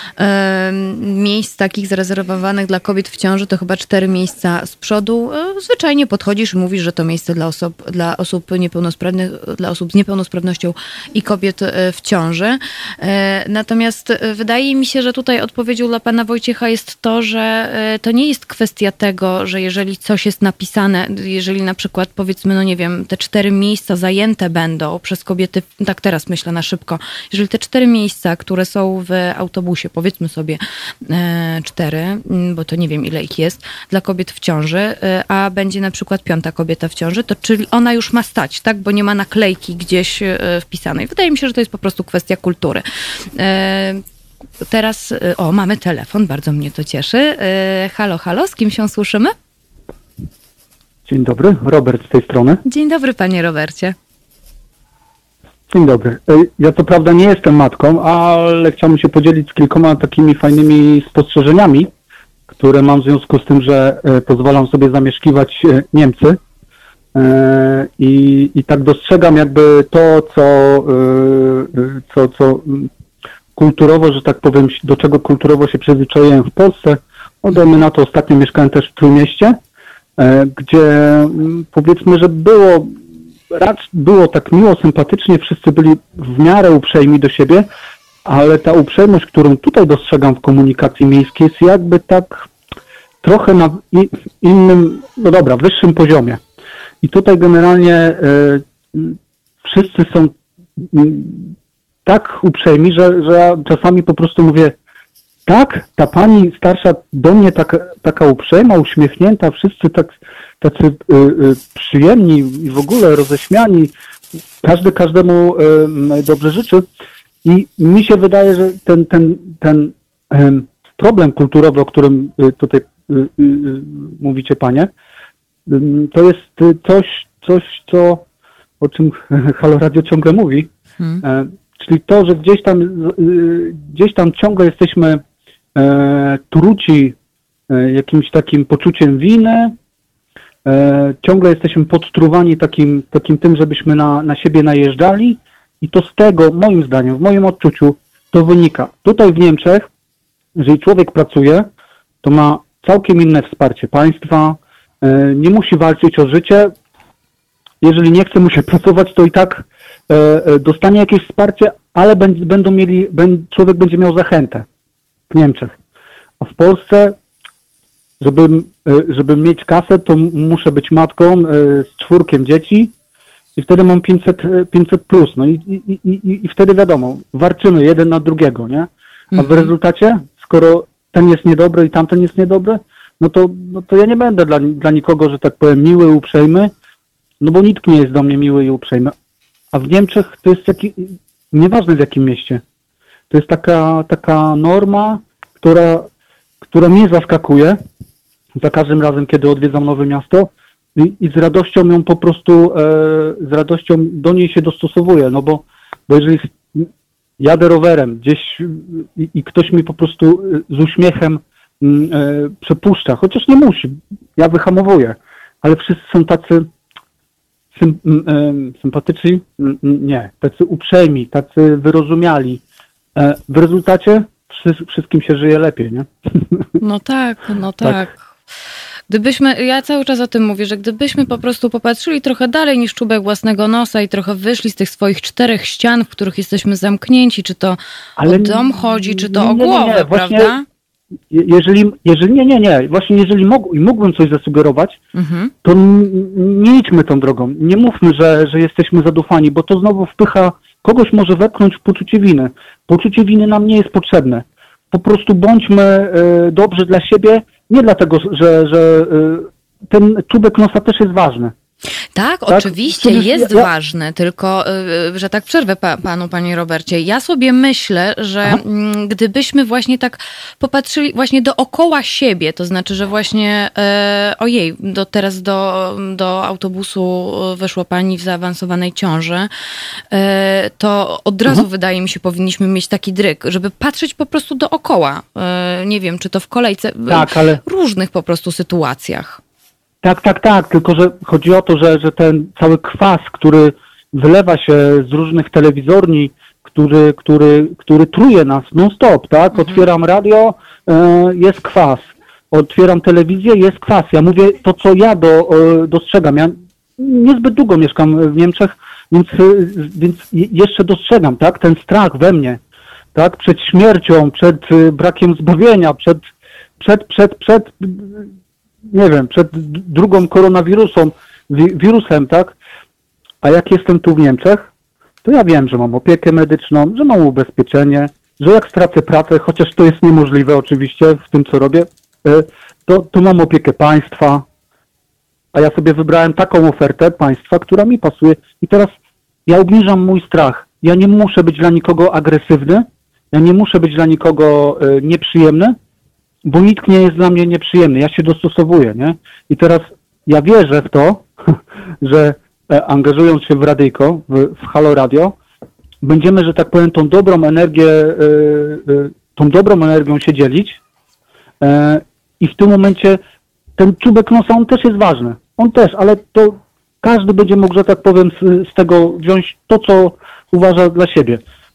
Miejsc takich zarezerwowanych dla kobiet w ciąży to chyba cztery miejsca z przodu. Zwyczajnie podchodzisz i mówisz, że to miejsce dla osób, dla osób niepełnosprawnych, dla osób z niepełnosprawnością i kobiet w ciąży. Natomiast wydaje mi się, że tutaj odpowiedzią dla pana Wojciecha jest to, że to nie jest kwestia tego, że jeżeli coś jest napisane, jeżeli na przykład powiedzmy, no nie wiem, te cztery miejsca zajęte będą przez kobiety, tak teraz myślę na szybko, jeżeli te cztery miejsca, które są w autobusie, powiedzmy sobie cztery, bo to nie wiem ile ich jest, dla kobiet w ciąży, y, a będzie na przykład piąta kobieta w ciąży, to czyli ona już ma stać, tak? Bo nie ma naklejki gdzieś y, wpisanej. Wydaje mi się, że to jest po prostu kwestia kultury. Y, teraz, o, mamy telefon, bardzo mnie to cieszy. Halo, halo, z kim się słyszymy? Dzień dobry, Robert z tej strony. Dzień dobry, panie Robercie. Dzień dobry. Ja co prawda nie jestem matką, ale chciałbym się podzielić z kilkoma takimi fajnymi spostrzeżeniami, które mam w związku z tym, że e, pozwalam sobie zamieszkiwać e, Niemcy. E, I, I tak dostrzegam jakby to, co, co, co kulturowo, że tak powiem, do czego kulturowo się przyzwyczaiłem w Polsce. Odejmy na to ostatnio mieszkałem też w Trójmieście, gdzie powiedzmy, że było racz, było tak miło, sympatycznie, wszyscy byli w miarę uprzejmi do siebie, ale ta uprzejmość, którą tutaj dostrzegam w komunikacji miejskiej jest jakby tak trochę na innym, no dobra, wyższym poziomie. I tutaj generalnie y, wszyscy są y, tak uprzejmi, że, że ja czasami po prostu mówię, tak, ta pani starsza do mnie taka, taka uprzejma, uśmiechnięta, wszyscy tak, tacy y, y, przyjemni i w ogóle roześmiani, każdy każdemu y, dobrze życzy. I mi się wydaje, że ten, ten, ten problem kulturowy, o którym y, tutaj y, y, mówicie panie, to jest coś, coś co, o czym Halo Radio ciągle mówi, hmm. E, czyli to, że gdzieś tam, gdzieś tam ciągle jesteśmy truci e, jakimś takim poczuciem winy, ciągle jesteśmy podtruwani takim, takim tym, żebyśmy na, na siebie najeżdżali i to z tego, moim zdaniem, w moim odczuciu, to wynika. Tutaj w Niemczech, jeżeli człowiek pracuje, to ma całkiem inne wsparcie państwa, e, nie musi walczyć o życie. Jeżeli nie chce mu się pracować, to i tak e, e, dostanie jakieś wsparcie, ale będą mieli, człowiek będzie miał zachętę w Niemczech. A w Polsce, żeby, żeby mieć kasę, to muszę być matką z czwórkiem dzieci, i wtedy mam 500, 500 plus, no i, i, i, i wtedy wiadomo, warczymy jeden na drugiego, nie? A w mhm. rezultacie, skoro ten jest niedobry i tamten jest niedobry, no to, no to ja nie będę dla, dla nikogo, że tak powiem, miły, uprzejmy, no bo nikt nie jest do mnie miły i uprzejmy. A w Niemczech to jest jaki, nieważne w jakim mieście, to jest taka, taka norma, która, która mnie zaskakuje za każdym razem, kiedy odwiedzam nowe miasto, i, i z radością ją po prostu, e, z radością do niej się dostosowuję, no bo, bo jeżeli jadę rowerem gdzieś i, i ktoś mi po prostu e, z uśmiechem mm, e, przepuszcza, chociaż nie musi, ja wyhamowuję, ale wszyscy są tacy sym, sympatyczni, nie, tacy uprzejmi, tacy wyrozumiali. W rezultacie wszystkim się żyje lepiej, nie? No tak, no tak. tak. Gdybyśmy, ja cały czas o tym mówię, że gdybyśmy po prostu popatrzyli trochę dalej niż czubek własnego nosa i trochę wyszli z tych swoich czterech ścian, w których jesteśmy zamknięci, czy to Ale o dom chodzi, czy to nie, o głowę, nie, nie, prawda? Jeżeli, jeżeli, nie, nie, nie, właśnie jeżeli mógł, mógłbym coś zasugerować, mhm. to nie idźmy tą drogą. Nie mówmy, że, że jesteśmy zadufani, bo to znowu wpycha, kogoś może wepchnąć w poczucie winy. Poczucie winy nam nie jest potrzebne. Po prostu bądźmy y, dobrzy dla siebie nie dlatego, że, że y, ten czubek nosa też jest ważny. Tak, tak? oczywiście jest ja, ważne, tylko y, że tak przerwę pa, panu, panie Robercie. Ja sobie myślę, że Aha. Mm, gdybyśmy właśnie tak popatrzyli właśnie dookoła siebie, to znaczy, że właśnie e, ojej, do, teraz do, do autobusu weszła pani w zaawansowanej ciąży, e, to od razu Aha. wydaje mi się powinniśmy mieć taki dryk, żeby patrzeć po prostu dookoła. E, nie wiem, czy to w kolejce, tak, ale... różnych po prostu sytuacjach. Tak, tak, tak, tylko że chodzi o to, że, że ten cały kwas, który wylewa się z różnych telewizorni, który, który, który truje nas non-stop, tak? Mhm. Otwieram radio, e, jest kwas. Otwieram telewizję, jest kwas. Ja mówię to, co ja do, e, dostrzegam. Ja niezbyt długo mieszkam w Niemczech, więc, e, więc jeszcze dostrzegam, tak? Ten strach we mnie, tak? Przed śmiercią, przed brakiem zbawienia, przed, przed, przed, przed nie wiem, przed drugą koronawirusem, wirusem, tak? A jak jestem tu w Niemczech, to ja wiem, że mam opiekę medyczną, że mam ubezpieczenie, że jak stracę pracę, chociaż to jest niemożliwe oczywiście w tym, co robię, e, to, to mam opiekę państwa, a ja sobie wybrałem taką ofertę państwa, która mi pasuje i teraz ja obniżam mój strach. Ja nie muszę być dla nikogo agresywny, ja nie muszę być dla nikogo e, nieprzyjemny, bo nikt nie jest dla mnie nieprzyjemny, ja się dostosowuję, nie? I teraz ja wierzę w to, że e, angażując się w radyjko, w, w Halo Radio, będziemy, że tak powiem, tą dobrą energię, yy, yy, tą dobrą energią się dzielić i w tym momencie ten czubek nosa, on też jest ważny, on też, ale to każdy będzie mógł, że tak powiem, z, z tego wziąć to, co uważa dla siebie.